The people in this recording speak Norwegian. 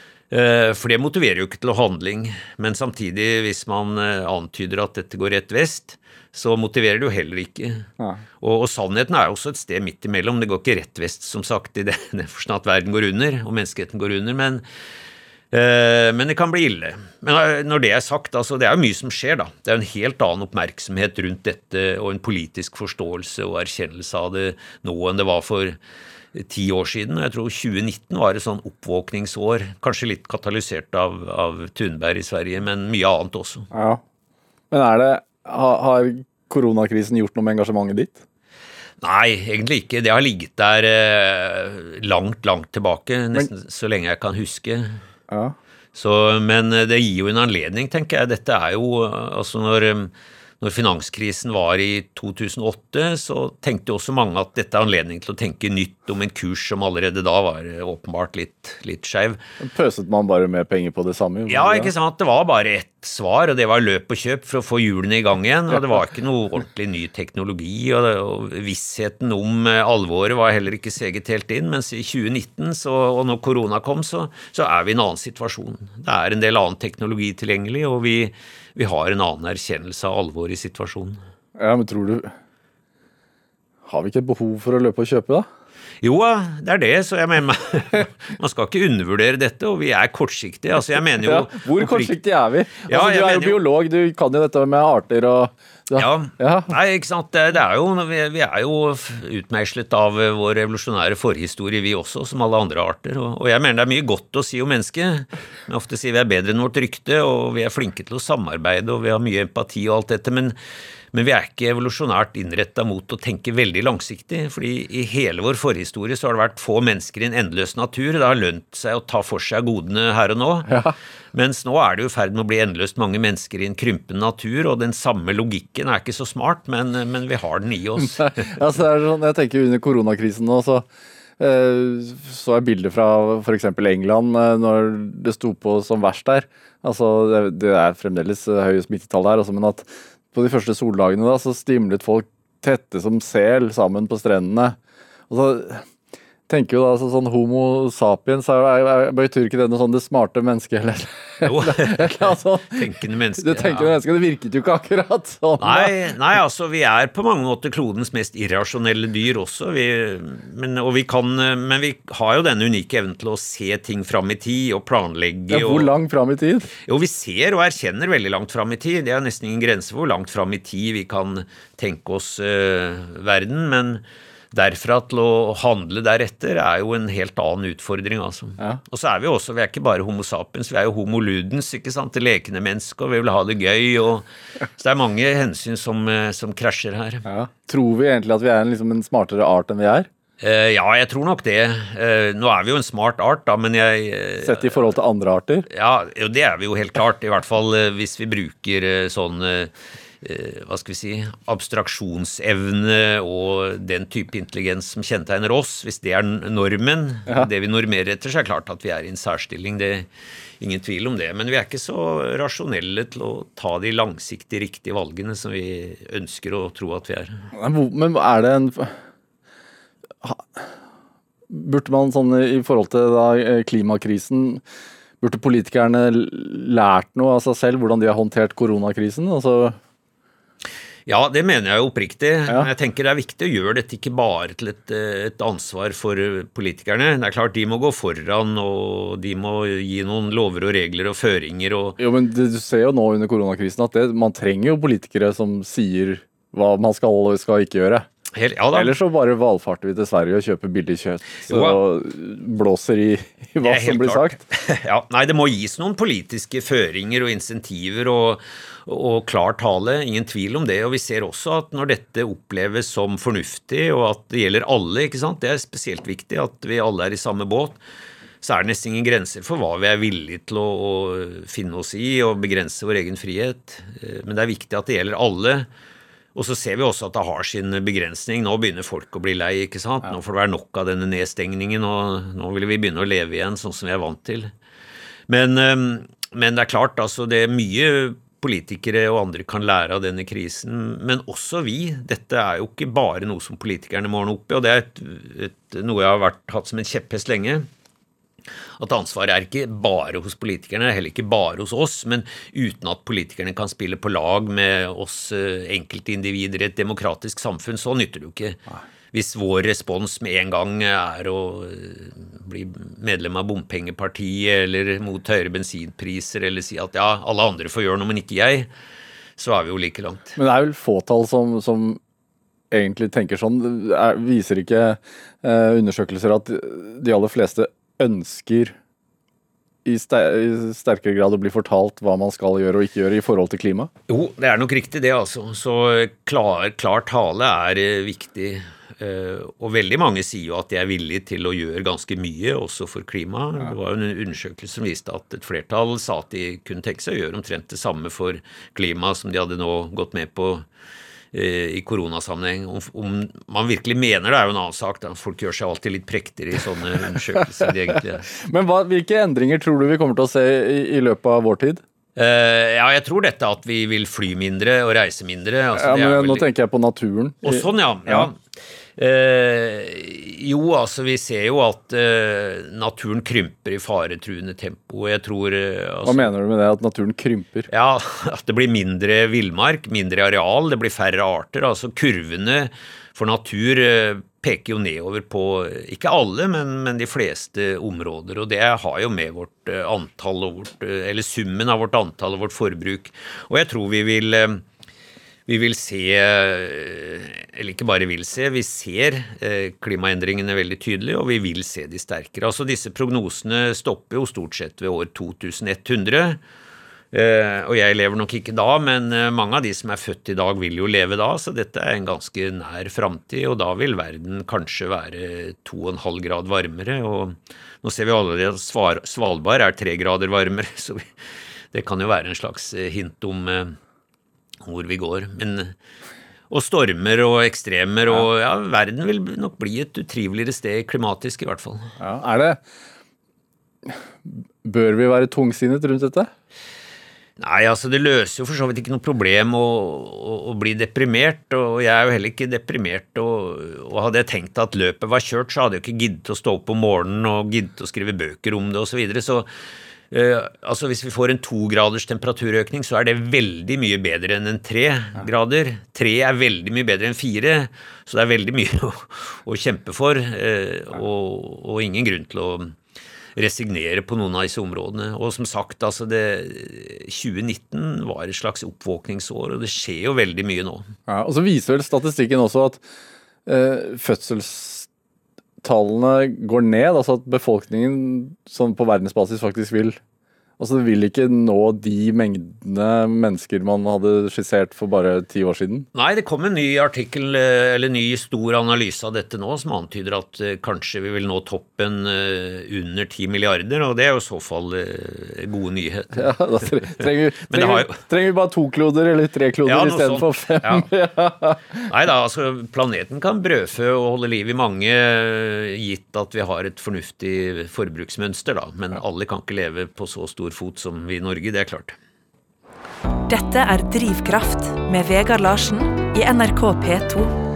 Eh, For det motiverer jo ikke til handling, men samtidig, hvis man eh, antyder at dette går rett vest, så motiverer det jo heller ikke. Ja. Og, og sannheten er jo også et sted midt imellom. Det går ikke rett vest, som sagt, i den forstand at verden går under, og menneskeheten går under, men, men det kan bli ille. Men eh, når det er sagt, altså, det er jo mye som skjer, da. Det er en helt annen oppmerksomhet rundt dette, og en politisk forståelse og erkjennelse av det nå enn det var for ti år siden. og Jeg tror 2019 var et sånn oppvåkningsår, kanskje litt katalysert av, av Thunberg i Sverige, men mye annet også. Ja. Men er det Har koronakrisen gjort noe med engasjementet ditt? Nei, egentlig ikke. Det har ligget der eh, langt, langt tilbake, nesten så lenge jeg kan huske. Ja. Så, men eh, det gir jo en anledning, tenker jeg. Dette er jo eh, altså når, eh, når finanskrisen var i 2008, så tenkte også mange at dette er anledning til å tenke nytt om en kurs som allerede da var eh, åpenbart litt, litt skeiv. Pøset man bare mer penger på det samme? Ja, ikke sant. Det var bare ett svar, og det var løp og kjøp for å få hjulene i gang igjen. Og det var ikke noe ordentlig ny teknologi, og, det, og vissheten om eh, alvoret var heller ikke seget helt inn. Mens i 2019, så, og når korona kom, så, så er vi i en annen situasjon. Det er en del annen teknologi tilgjengelig, og vi, vi har en annen erkjennelse av alvoret i situasjonen. Ja, men tror du Har vi ikke et behov for å løpe og kjøpe, da? Jo, det er det, så jeg mener man skal ikke undervurdere dette, og vi er kortsiktige. Altså, jeg mener jo Ja, hvor kortsiktige er vi? Ja, altså, du er jo jo- biolog, du kan jo dette med arter og Ja. Ja. Nei, ikke sant. Det, det er jo, vi, vi er jo utmeislet av eh, vår revolusjonære forhistorie, vi også, som alle andre arter. Og, og jeg mener det er mye godt å si om mennesket. Men ofte sier vi er bedre enn vårt rykte, og vi er flinke til å samarbeide, og vi har mye empati og alt dette. men men vi er ikke evolusjonært innretta mot å tenke veldig langsiktig. fordi i hele vår forhistorie så har det vært få mennesker i en endeløs natur. Det har lønt seg å ta for seg godene her og nå. Mens nå er det i ferd med å bli endeløst mange mennesker i en krympende natur, og den samme logikken er ikke så smart, men, men vi har den i oss. altså, det er sånn, jeg tenker under koronakrisen nå, så eh, så jeg bilder fra f.eks. England eh, når det sto på som verst der. Altså, det, det er fremdeles eh, høye smittetall der, altså, men at på de første soldagene da, så stimlet folk tette som sel sammen på strendene. Og så tenker jo da altså, sånn Homo sapiens er, er, betyr ikke det noe sånn det smarte mennesket eller Jo, altså, tenkende Det Du tenker ja. menneske, det virket jo ikke akkurat sånn. Nei, nei, altså vi er på mange måter klodens mest irrasjonelle dyr også. Vi, men, og vi kan, men vi har jo denne unike evnen til å se ting fram i tid og planlegge. Ja, hvor langt fram i tid? Jo, vi ser og erkjenner veldig langt fram i tid. Det er nesten ingen grense for hvor langt fram i tid vi kan tenke oss uh, verden. Men derfra til å handle deretter er jo en helt annen utfordring, altså. Ja. Og så er vi også, vi er ikke bare homo sapiens, vi er jo homo ludens, ikke sant, det lekende mennesket, og vi vil ha det gøy, og Så det er mange hensyn som, eh, som krasjer her. Ja. Tror vi egentlig at vi er en, liksom, en smartere art enn vi er? Uh, ja, jeg tror nok det. Uh, nå er vi jo en smart art, da, men jeg uh, Sett i forhold til andre arter? Ja, jo, det er vi jo helt klart. I hvert fall hvis vi bruker sånn hva skal vi si, abstraksjonsevne og den type intelligens som kjennetegner oss, hvis det er normen, Ja. det vi normerer etter, så er det klart at vi er i en særstilling. Det ingen tvil om det. Men vi er ikke så rasjonelle til å ta de langsiktig riktige valgene som vi ønsker å tro at vi er. Men er det en Burde man sånn i forhold til da, eh, klimakrisen Burde politikerne lært noe av seg selv, hvordan de har håndtert koronakrisen? Altså, Ja, det mener jeg oppriktig. Ja. Jeg tenker det er viktig å gjøre dette ikke bare til et, et ansvar for politikerne. Det er klart de må gå foran, og de må gi noen lover og regler og føringer og jo, men du ser jo nå under koronakrisen at det, man trenger jo politikere som sier hva man skal og skal ikke gjøre. Helt, ja da. Ellers så bare valfarter vi til Sverige og kjøper billig kjøtt Jo, og blåser i, i hva som blir klart. sagt. Ja, nei, det må gis noen politiske føringer og insentiver og, og klar tale, ingen tvil om det. Og vi ser også at når dette oppleves som fornuftig, og at det gjelder alle, ikke sant, det er spesielt viktig at vi alle er i samme båt, så er det nesten ingen grenser for hva vi er villige til å, å finne oss i og begrense vår egen frihet. Eh, Men det er viktig at det gjelder alle. Og så ser vi også at det har sin begrensning. Nå begynner folk å bli lei. ikke sant? Nå får det være nok av denne nedstengningen, og nå vil vi begynne å leve igjen sånn som vi er vant til. Men, men det er klart, altså det er mye politikere og andre kan lære av denne krisen, men også vi. Dette er jo ikke bare noe som politikerne må ordne opp i, og det er et, et, noe jeg har vært, hatt som en kjepphest lenge. At ansvaret er ikke bare hos politikerne, heller ikke bare hos oss, men uten at politikerne kan spille på lag med oss eh, enkeltindivider i et demokratisk samfunn, så nytter det jo ikke. Hvis vår respons med en gang er å eh, bli medlem av bompengepartiet eller mot høyere bensinpriser eller si at ja, alle andre får gjøre noe, men ikke jeg, så er vi jo like langt. Men det er vel fåtall som, som egentlig tenker sånn. Er, viser ikke eh, undersøkelser at de aller fleste ønsker i, ster i sterkere grad å bli fortalt hva man skal gjøre og ikke gjøre i forhold til klima? Jo, det er nok riktig det, altså. Så klar, klar tale er eh, viktig. Eh, og veldig mange sier jo at de er villige til å gjøre ganske mye, også for klima. Det var jo en undersøkelse som viste at et flertall sa at de kunne tenke seg å gjøre omtrent det samme for klima som de hadde nå gått med på i koronasammenheng. Om, om man virkelig mener det, er jo en annen sak. Da. Folk gjør seg alltid litt prektigere i sånne undersøkelser. de egentlig. Men hva, hvilke endringer tror du vi kommer til å se i, i løpet av vår tid? Eh, ja, jeg tror dette at vi vil fly mindre og reise mindre. Altså, Ja, men Nå tenker jeg på naturen. Og sånn, ja. ja. Eh, jo, altså vi ser jo at eh, naturen krymper i faretruende tempo. Jeg tror eh, Hva altså, mener du med det, at naturen krymper? ja, at det blir mindre villmark, mindre areal, det blir færre arter. Altså kurvene for natur eh, peker jo nedover på eh, ikke alle, men, men de fleste områder. Og det har jo med vårt eh, antall og vårt eh, Eller summen av vårt antall og vårt forbruk. Og jeg tror vi vil eh, vi vil se, eh, eller ikke bare vil se, vi ser eh, klimaendringene veldig tydelig, og vi vil se de sterkere. Altså Disse prognosene stopper jo stort sett ved år 2100. Eh, og jeg lever nok ikke da, men mange av de som er født i dag, vil jo leve da, så dette er en ganske nær framtid, og da vil verden kanskje være 2,5 grad varmere. Og nå ser vi allerede at Svalbard er 3 grader varmere, så det kan jo være en slags hint om hvor vi går. Men, og stormer og ekstremer og ja, verden vil nok bli et utriveligere sted klimatisk, i hvert fall. Ja, er det Bør vi være tungsinnet rundt dette? Nei, altså det løser jo for så vidt ikke noe problem å, å, å bli deprimert, og jeg er jo heller ikke deprimert. Og, og hadde jeg tenkt at løpet var kjørt, så hadde jeg ikke giddet å stå opp om morgenen og giddet å skrive bøker om det osv. Så, videre. så altså hvis vi får en to graders temperaturøkning, så er det veldig mye bedre enn en tre grader. Tre er veldig mye bedre enn fire, så det er veldig mye å, å kjempe for, eh, og, og ingen grunn til å resignere på noen av disse områdene. Og som sagt, altså det, 2019 var et slags oppvåkningsår, og det skjer jo veldig mye nå. Ja, og så viser vel statistikken også at eh, fødselstallene går ned, altså at befolkningen som på verdensbasis faktisk vil Altså Det vil ikke nå de mengdene mennesker man hadde skissert for bare ti år siden? Nei, det kom en ny artikkel, eh, eller ny stor analyse av dette nå, som antyder at eh, kanskje vi vil nå toppen eh, under ti milliarder, og det er jo i så fall gode nyheter. Ja, Da trenger, trenger, jo... trenger vi bare to kloder eller tre kloder ja, istedenfor fem. Ja. Nei da, altså planeten kan brødfø og holde liv i mange, gitt at vi har et fornuftig forbruksmønster, da. Men alle kan ikke leve på så stor stor fot som vi i Norge, det er klart. Dette er Drivkraft med Vegard Larsen i NRK P2.